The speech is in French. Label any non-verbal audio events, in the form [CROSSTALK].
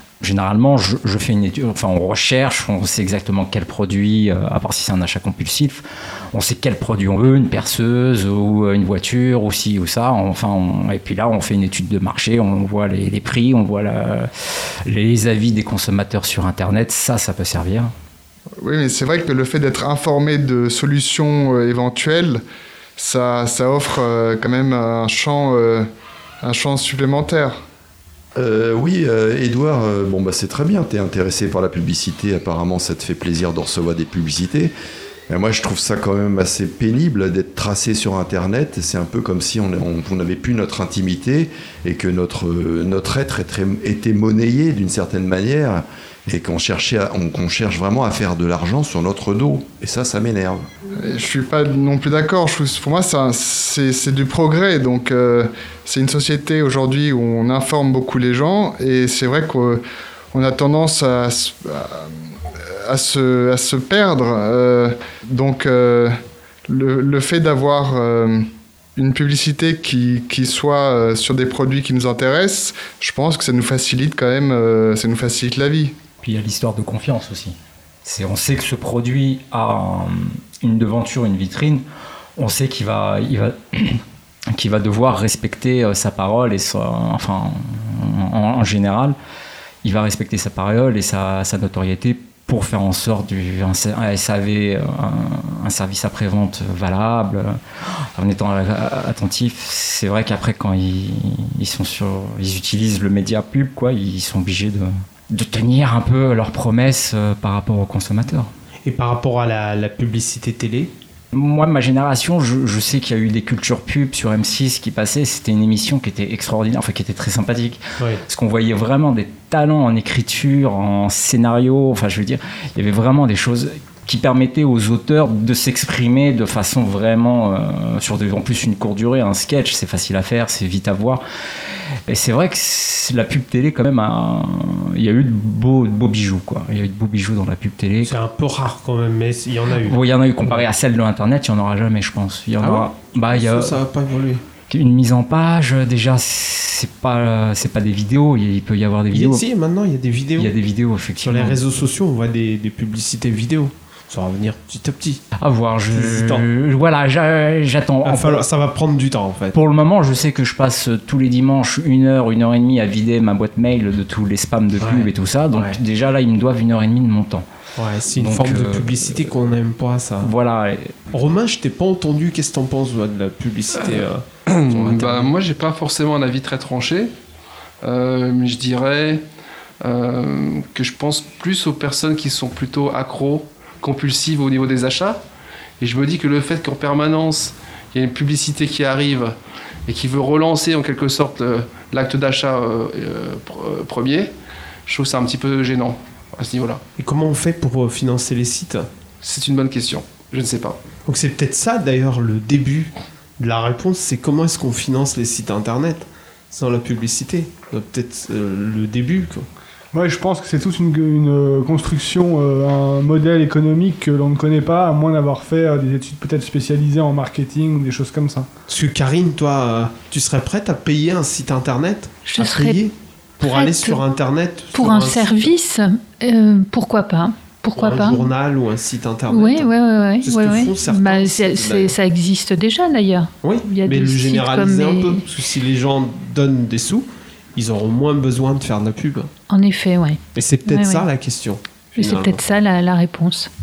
Généralement, je, fais une étude, enfin, on recherche, on sait exactement quel produit, euh, à part si c'est un achat compulsif, on sait quel produit on veut, une perceuse ou euh, une voiture ou ci ou ça. Enfin, et puis là, on fait une étude de marché, on voit les, prix, on voit les avis des consommateurs sur Internet. Ça, ça peut servir. Oui, mais c'est vrai que le fait d'être informé de solutions euh, éventuelles, ça, ça offre quand même un champ, un champ supplémentaire. Euh, oui, euh, Edouard, euh, bon, bah, c'est très bien, tu es intéressé par la publicité, apparemment ça te fait plaisir de recevoir des publicités. Mais moi je trouve ça quand même assez pénible d'être tracé sur Internet. C'est un peu comme si on n'avait plus notre intimité et que notre, euh, notre être était, était monnayé d'une certaine manière et qu'on cherchait cherche vraiment à faire de l'argent sur notre dos. Et ça, ça m'énerve. Je suis pas non plus d'accord. Pour moi, c'est du progrès. Donc, euh, c'est une société aujourd'hui où on informe beaucoup les gens. Et c'est vrai qu'on a tendance à, à, se, à se, perdre. Euh, donc, euh, le, le, fait d'avoir une publicité qui, qui soit sur des produits qui nous intéressent, je pense que ça nous facilite quand même, ça nous facilite la vie. Puis il y a l'histoire de confiance aussi. On sait que ce produit a une devanture, une vitrine, on sait qu'il va, il va, [CLEARS THROAT] va devoir respecter euh, sa parole et enfin, en, général, il va respecter sa parole et sa, notoriété pour faire en sorte du un, SAV, un, service après-vente valable, en étant attentif. C'est vrai qu'après, quand ils, sont sur, ils utilisent le média pub, quoi, ils sont obligés de, de tenir un peu leurs promesses euh, par rapport aux consommateurs. Et par rapport à la, publicité télé moi, ma génération, je, sais qu'il y a eu des cultures pub sur M6 qui passaient. C'était une émission qui était extraordinaire, enfin qui était très sympathique. Parce qu'on voyait vraiment des talents en écriture, en scénario. Enfin, je veux dire, il y avait vraiment des choses qui permettaient aux auteurs de s'exprimer de façon vraiment euh, sur en plus une courte durée, un sketch, c'est facile à faire, c'est vite à voir. Et c'est vrai que la pub télé, quand même, il y a eu de beaux, beaux bijoux, quoi. Il y a eu de beaux bijoux dans la pub télé. C'est un peu rare quand même, mais il y en a eu. Oui, il y en a eu comparé à celle de l'internet, il y en aura jamais, je pense. Il y en ah aura. Bah, il y a... ça, ça va pas évoluer une mise en page déjà c'est pas c'est pas des vidéos il peut y avoir des vidéos si maintenant il y a des vidéos il y a des vidéos effectivement sur les réseaux sociaux on voit des, des publicités vidéo ça va venir petit à petit. À voir, je, voilà, j'attends. Ça va prendre du temps en fait. Pour le moment, je sais que je passe tous les dimanches une heure, une heure et demie à vider ma boîte mail de tous les spams de pub et tout ça. Donc déjà là, ils me doivent une heure et demie de mon temps. Ouais, c'est une forme de euh, publicité qu'on n'aime pas ça. Voilà. Romain, je t'ai pas entendu. Qu'est-ce que t'en penses de la publicité euh, bah, Moi, j'ai pas forcément un avis très tranché. Euh, mais je dirais que je pense plus aux personnes qui sont plutôt accros compulsive au niveau des achats. Et je me dis que le fait qu'en permanence, il y a une publicité qui arrive et qui veut relancer en quelque sorte euh, l'acte d'achat euh, euh, premier, je trouve ça un petit peu gênant à ce niveau-là. Et comment on fait pour financer les sites? C'est une bonne question. Je ne sais pas. Donc c'est peut-être ça d'ailleurs le début de la réponse, c'est comment est-ce qu'on finance les sites internet? Sans la publicité Peut-être le début. Quoi. Ouais, je pense que c'est toute une, euh, construction, euh, un modèle économique que l'on ne connaît pas, à moins d'avoir fait euh, des études peut-être spécialisées en marketing ou des choses comme ça. Parce que Karine, toi, tu serais prête à payer un site internet? Je serais pour aller sur internet Pour un, service, pourquoi pas? Pourquoi pas un journal ou un site internet? Oui, oui, oui. C'est ce que bah, ça existe déjà d'ailleurs. Oui, mais le généraliser un peu. Parce que si les gens donnent des sous, ils auront moins besoin de faire de la pub. En effet, oui. Et c'est peut-être ça la question. C'est peut-être ça la, réponse.